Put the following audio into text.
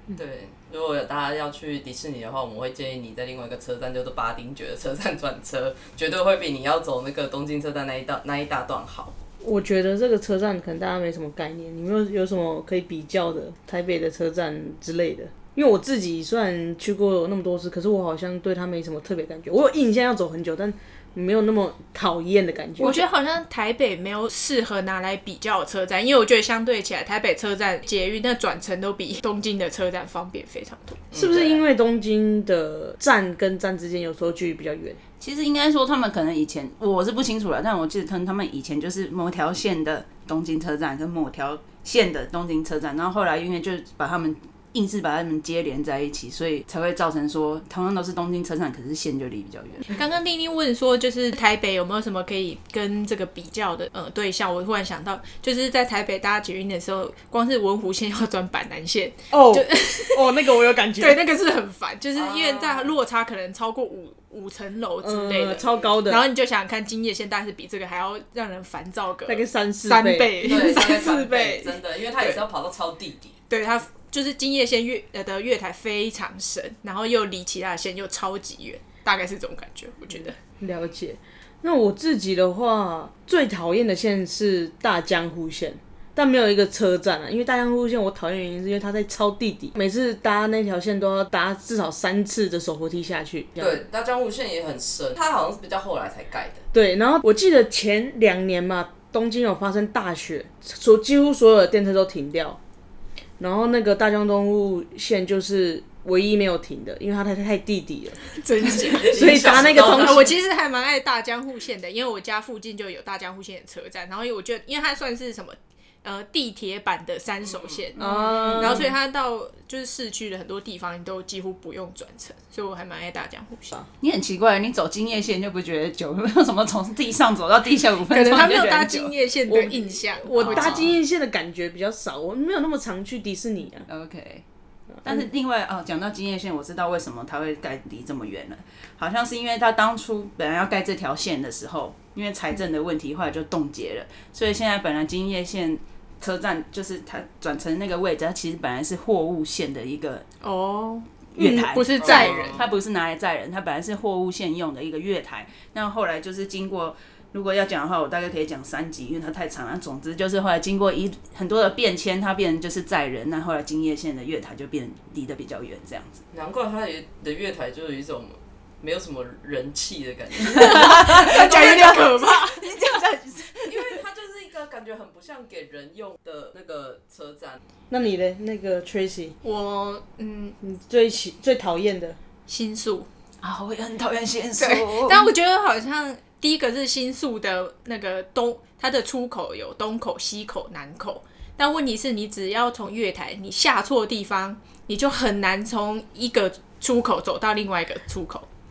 对，如果有大家要去迪士尼的话，我们会建议你在另外一个车站，就是巴丁爵的车站转车，绝对会比你要走那个东京车站那一道那一大段好。我觉得这个车站可能大家没什么概念，你们有有什么可以比较的？台北的车站之类的？因为我自己虽然去过那么多次，可是我好像对它没什么特别感觉。我有印象要走很久，但没有那么讨厌的感觉。我觉得好像台北没有适合拿来比较的车站，因为我觉得相对起来，台北车站捷运那转乘都比东京的车站方便非常多。是不嗯是对因为东京的站跟站之间有时候距离比较远？其实应该说，他们可能以前我是不清楚了，但我记得可能他们以前就是某条线的东京车站跟某条线的东京车站，然后后来因为就把他们硬是把他们接连在一起，所以才会造成说同样都是东京车站，可是线就离比较远。刚刚丽丽问说，就是台北有没有什么可以跟这个比较的呃对象？我突然想到，就是在台北搭捷运的时候，光是文湖线要转板南线，哦 哦，那个我有感觉对，那个是很烦，就是因为在落差可能超过五五层楼之类的，呃、超高的，然后你就想想看，今夜现在是比这个还要让人烦躁个大概三四三倍。倍、三四倍，真的，因为它也是要跑到超地底。对它就是今夜线月呃的月台非常深，然后又离其他的线又超级远，大概是这种感觉，我觉得。了解。那我自己的话，最讨厌的线是大江户线，但没有一个车站啊，因为大江户线我讨厌的原因是因为它在超地底，每次搭那条线都要搭至少三次的手扶梯下去。对，大江户线也很深，它好像是比较后来才盖的。对，然后我记得前两年嘛，东京有发生大雪，所几乎所有的电车都停掉，然后那个大江东路线就是唯一没有停的，因为它太太地底了。真假？ 所以搭那个东东西啊，我其实还蛮爱大江户线的，因为我家附近就有大江户线的车站，然后因为我觉得，因为它算是什么呃地铁版的三手线，啊然后所以它到就是市区的很多地方你都几乎不用转乘，所以我还蛮爱大江户线。你很奇怪，你走京叶线就不觉得久， 为什么从地上走到地下五 可分能钟？他没有搭京京。叶线的印象，我不知道搭经验线的感觉比较少，我没有那么常去迪士尼啊。 OK，但是另外哦，讲到京叶线，我知道为什么它会盖离这么远了，好像是因为它当初本来要盖这条线的时候，因为财政的问题，后来就冻结了，所以现在本来京叶线。车站就是它转成那个位置，它其实本来是货物线的一个哦，月台，不是载人，它不是拿来载人，它本来是货物线用的一个月台。那后来就是经过，如果要讲的话，我大概可以讲三集，因为它太长了。总之就是后来经过一很多的变迁，它变成就是载人。那后来金叶线的月台就变离得比较远，这样子。难怪他的月台就有一种没有什么人气的感觉，讲有点可怕。因为它就是一个感觉很不像给人用的那个车站。那你嘞，那个 Tracy，我嗯，你最喜最讨厌的，新宿，啊，我也很讨厌限速，但我觉得好像第一个是新宿的那个东，它的出口有东口、西口、南口，但问题是你只要从月台你下错地方，你就很难从一个出口走到另外一个出口，